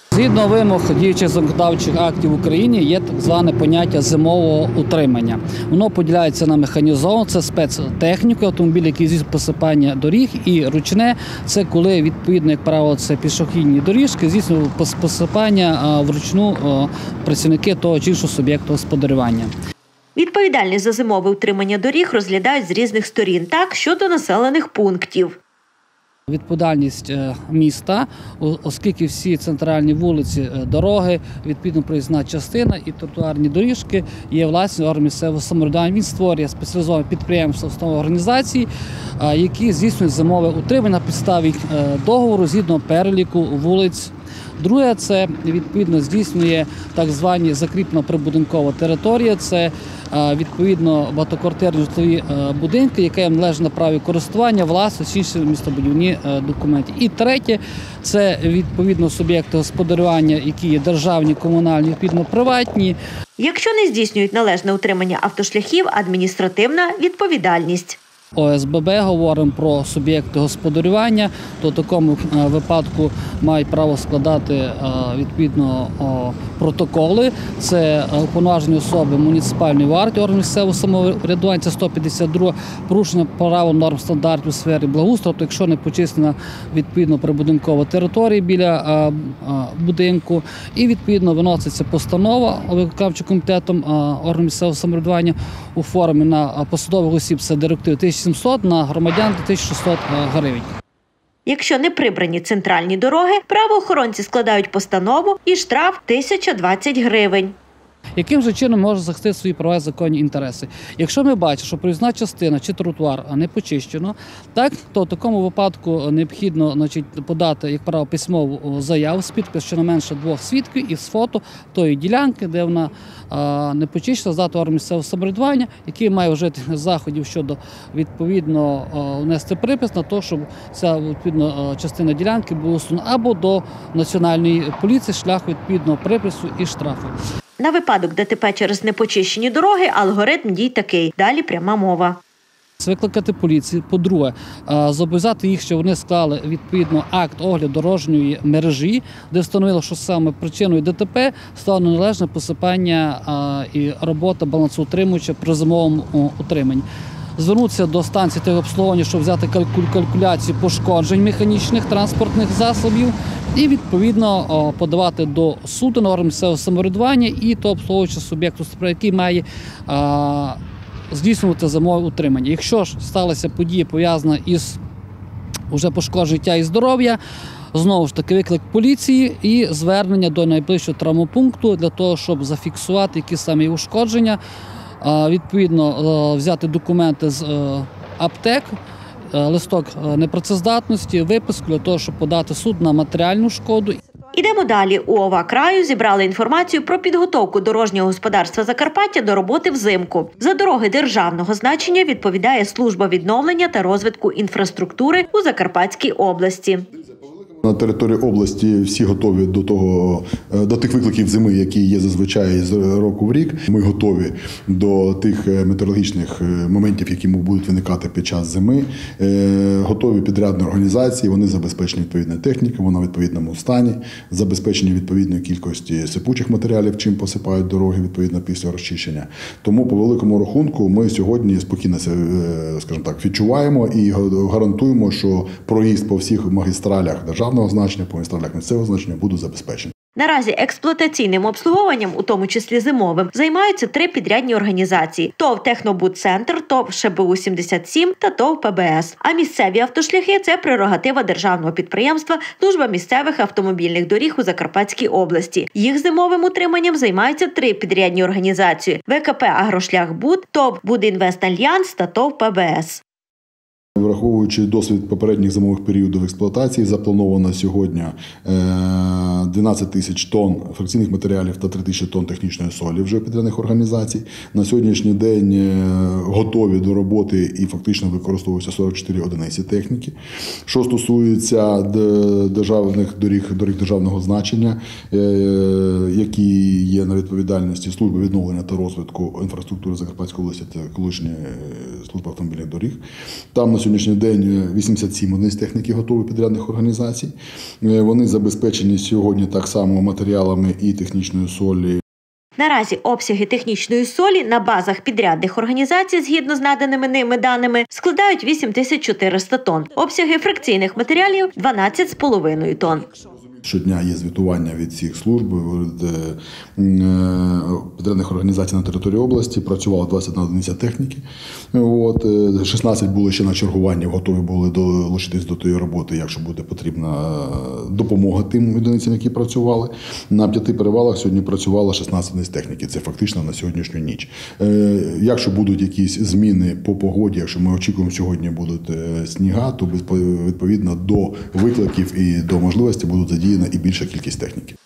Згідно вимог діючих законодавчих актів в Україні є так зване поняття зимового утримання. Воно поділяється на механізоване, це спецтехніку, автомобіль, який здійснює посипання доріг, і ручне це коли відповідно, як правило, це пішохідні доріжки, здійснює посипання вручну працівники того чи іншого суб'єкту господарювання. Відповідальність за зимове утримання доріг розглядають з різних сторін, так щодо населених пунктів. Відповідальність е, міста, оскільки всі центральні вулиці, е, дороги, відповідно проїзна частина і тротуарні доріжки є власністю місцевого самоврядування. Він створює спеціалізовані підприємства, установи організації, які здійснюють зимове утримання на підставі е, договору згідно переліку вулиць. Друге, це відповідно здійснює так звані закріплена прибудинкова територія. Це е, відповідно багатоквартирні житлові е, будинки, яке їм належить на праві користування, власність, інші містобудівні е, документи. І третє, це відповідно суб'єкти господарювання, які є державні, комунальні, відповідно приватні. Якщо не здійснюють належне утримання автошляхів, адміністративна відповідальність. ОСББ говоримо про суб'єкти господарювання, то в такому е, випадку мають право складати е, відповідно протоколи. Це е, уповноважені особи муніципальної варті, органів місцевого самоврядування, це 152 порушення права норм стандартів у сфері благоустрою, тобто якщо не почислена відповідно прибудинкова територія біля будинку, і відповідно виноситься постанова виконавчим комітетом органів місцевого самоврядування у формі на посадових осіб. Це директив 1700, на громадян 1600 гривень. Якщо не прибрані центральні дороги, правоохоронці складають постанову і штраф 1020 гривень. Яким же чином може захистити свої права і законні інтереси? Якщо ми бачимо, що проїзна частина чи тротуар не почищено, так то в такому випадку необхідно значить, подати, як правило, письмову заяву з підпис щонайменше двох свідків і з фото тої ділянки, де вона а, не почищена, здати орган місцевого самоврядування, який має вжити заходів щодо відповідно внести припис на те, щоб ця відповідно частина ділянки була усунена або до національної поліції шлях відповідного припису і штрафу. На випадок ДТП через непочищені дороги алгоритм дій такий. Далі пряма мова. Це викликати поліцію. По-друге, зобов'язати їх, що вони склали відповідно акт огляду дорожньої мережі, де встановило, що саме причиною ДТП стало неналежне посипання і робота балансоутримувача при зимовому утриманні. Звернутися до станції техобслуговування, щоб взяти калькуляцію пошкоджень механічних транспортних засобів, і відповідно подавати до суду на орган місцевого самоврядування і то обслуговуючого суб'єкту, який має здійснювати зимове утримання. Якщо ж сталася подія пов'язана із уже пошкодженням життя і здоров'я, знову ж таки виклик поліції і звернення до найближчого травмопункту для того, щоб зафіксувати які саме є ушкодження, відповідно е, взяти документи з е, аптек. е, Листок непрацездатності, виписку для того, щоб подати суд на матеріальну шкоду Ідемо далі. У ОВА краю зібрали інформацію про підготовку дорожнього господарства Закарпаття до роботи взимку. За дороги державного значення відповідає служба відновлення та розвитку інфраструктури у Закарпатській області. На території області всі готові до того е, до тих викликів зими, які є зазвичай з року в рік. Ми готові до тих е, метеорологічних е, моментів, які будуть виникати під час зими. Готові підрядні організації. Вони забезпечені відповідною технікою, вона в відповідному стані, забезпечені відповідної кількості сипучих матеріалів, чим посипають дороги відповідно після розчищення. Тому по великому рахунку ми сьогодні спокійно скажімо так, відчуваємо і гарантуємо, що проїзд по всіх магістралях державного значення, по магістралях місцевого значення буде забезпечений. Наразі експлуатаційним обслуговуванням, у тому числі зимовим, займаються три підрядні організації: ТОВ Технобудцентр, ТОВ ШБУ 77 та ТОВ ПБС. А місцеві автошляхи це прерогатива державного підприємства Служба місцевих автомобільних доріг у Закарпатській області. Їх зимовим утриманням займаються три підрядні організації: ВКП Агрошлях Буд, ТОВ Будінвестальянс та ТОВ ПБС. Враховуючи досвід попередніх зимових періодів експлуатації, заплановано сьогодні е, 12 тисяч тонн фракційних матеріалів та 3 тисячі тонн технічної солі вже підрядних організацій. На сьогоднішній день е, готові до роботи і фактично використовуються 44 одиниці техніки. Що стосується державних доріг, доріг державного значення, е, які є на відповідальності служби відновлення та розвитку інфраструктури Закарпатської області та колишньої е, служби автомобільних доріг. Там сьогоднішній день е, 87 одиниць техніки готові підрядних організацій. Е, Вони забезпечені сьогодні так само матеріалами і технічної солі, Наразі обсяги технічної солі на базах підрядних організацій, згідно з наданими ними даними, складають 8400 тонн. Обсяги фракційних матеріалів 12,5 тонн. Щодня є звітування від всіх служб від е, е, підрядних організацій на території області. Працювала 21 одиниця техніки. От, е, 16 були ще на чергуванні, готові були долучитись до тієї роботи, якщо буде потрібна е, допомога тим одиницям, які працювали. На п'яти перевалах сьогодні працювало 16 одиниць техніки. Це фактично на сьогоднішню ніч. Е, Якщо будуть якісь зміни по погоді, якщо ми очікуємо, сьогодні будуть е, сніга, то відповідно до викликів і до можливості будуть задіяна і більша кількість техніки.